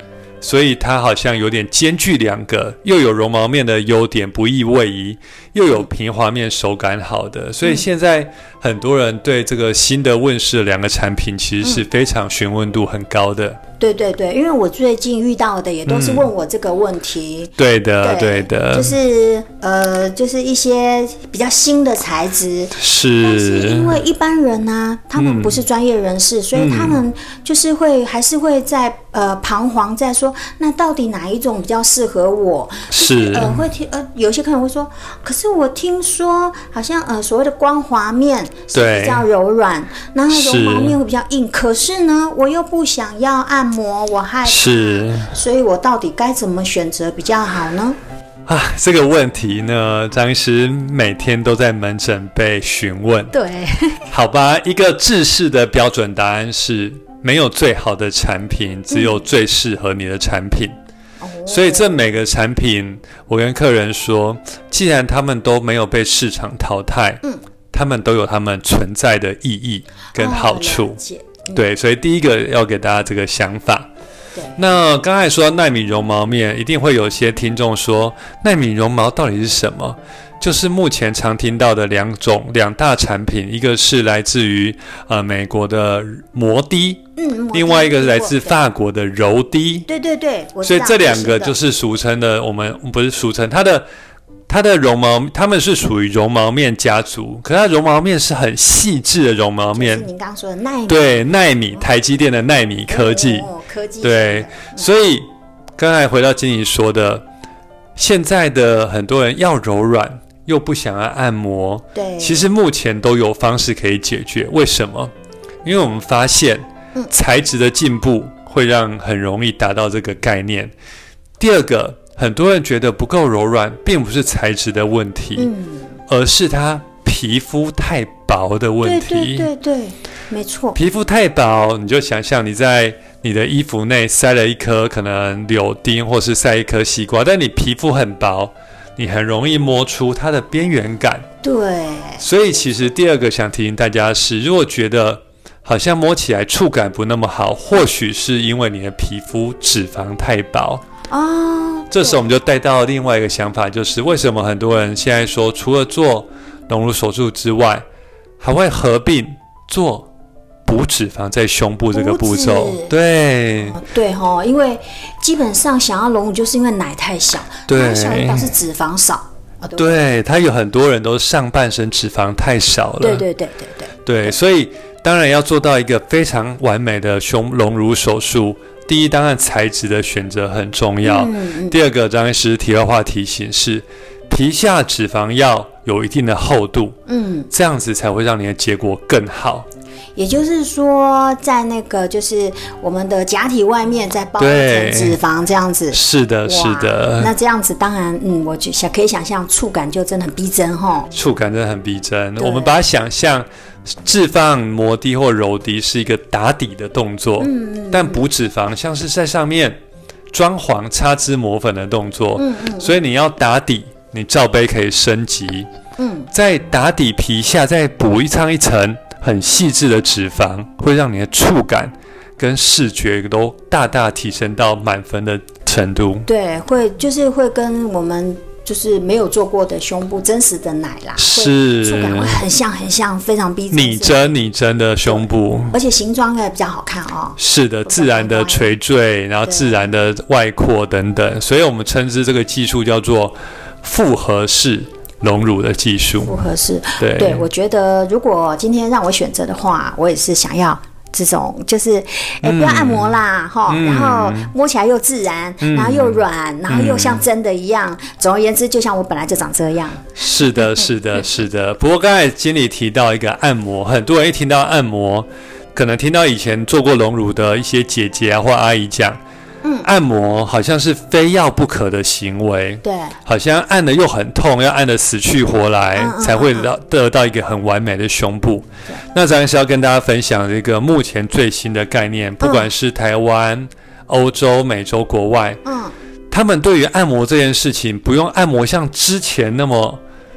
所以它好像有点兼具两个，又有绒毛面的优点不易位移，又有平滑面手感好的，所以现在很多人对这个新的问世的两个产品其实是嗯非常询问度很高的。对对对，因为我最近遇到的也都是嗯问我这个问题。对的，对的，就是呃，就是一些比较新的材质，但是因为一般人呢、他们不是专业人嗯士，所以他们就是会还是会在呃彷徨，在说那到底哪一种比较适合我？就是呃会听呃有些客人会说，可是我听说好像呃所谓的光滑面是对比较柔软，然后绒是毛面会比较硬，可是呢我又不想要按摩，我害怕，是。所以我到底该怎么选择比较好呢？啊，这个问题呢，张医师每天都在门诊被询问。对，好吧，一个制式的标准答案是没有最好的产品，只有最适合你的产品。所以这每个产品，我跟客人说，既然他们都没有被市场淘汰，嗯，他们都有他们存在的意义跟好哦了处。解对，所以第一个要给大家这个想法对。那刚才说到纳米绒毛面，一定会有些听众说，纳米绒毛到底是什么？就是目前常听到的两种两大产品，一个是来自于呃美国的摩的，嗯，我另外一个听是来过对自法国的柔的。对对对，我知所以道这两个就是是俗称的，我们不是俗称，它的它的绒毛，它们是属于绒毛面家族，可是它绒毛面是很细致的绒的毛就是面，您刚刚说的纳米对，纳米台积电的纳米科技，哦、科技对，所以刚才回到经理说的，现在的很多人要柔软又不想要按摩，对，其实目前都有方式可以解决。为什么？因为我们发现嗯材质的进步会让很容易达到这个概念。第二个，很多人觉得不够柔软，并不是材质的问题，嗯，而是它皮肤太薄的对问题。对对对，没错，皮肤太薄，你就想象你在你的衣服内塞了一颗可能柳丁，或是塞一颗西瓜，但你皮肤很薄，你很容易摸出它的边缘感。对所以其实第二个想提醒大家是，如果觉得好像摸起来触感不那么好，或许是因为你的皮肤脂肪太薄。哦，这时候我们就带到另外一个想法，就是为什么很多人现在说，除了做隆乳手术之外，还会合并做补脂肪在胸部这个步骤补脂？对哦对哈、因为基本上想要隆乳，就是因为奶太小，对奶小一般是脂肪少啊，对对，他有很多人都上半身脂肪太少了，对对对对对，对，所以当然要做到一个非常完美的胸隆乳手术，第一，当然材质的选择很重要；嗯嗯，第二个，张医师题外话提醒是，皮下脂肪要有一定的厚度，嗯，这样子才会让你的结果更好。也就是说，在那个就是我们的假体外面再包一层脂肪这样子。是的，是的。那这样子当然，嗯，我就想可以想象触感就真的很逼真哦哈。触感真的很逼真，我们把它想象。置放摩的或柔的是一个打底的动作，嗯、但补脂肪像是在上面装潢、擦脂抹粉的动作。嗯嗯、所以你要打底，你罩杯可以升级。嗯，在打底皮下再补一上一层很细致的脂肪，会让你的触感跟视觉都大大提升到满分的程度。对，会就是会跟我们。就是没有做过的胸部，真实的奶啦，是触感会很像很像，非常逼真。拟真拟真的胸部，而且形状也比较好看哦。是的，自然的垂坠，然后自然的外扩等等，所以我们称之这个技术叫做复合式隆乳的技术。复合式，对对，我觉得如果今天让我选择的话，我也是想要。这种就是，哎、欸，不要按摩啦，哈、嗯，然后摸起来又自然，嗯、然后又软，然后又像真的一样。嗯、总而言之，就像我本来就长这样。是的，是的，是的。不过刚才经理提到一个按摩，很多人一听到按摩，可能听到以前做过隆乳的一些姐姐啊或阿姨讲，嗯，按摩好像是非要不可的行为，对，好像按的又很痛，要按的死去活来才会得得到一个很完美的胸部。那咱是要跟大家分享这个目前最新的概念，不管是台湾、欧、嗯、洲、美洲、国外，嗯，他们对于按摩这件事情，不用按摩像之前那么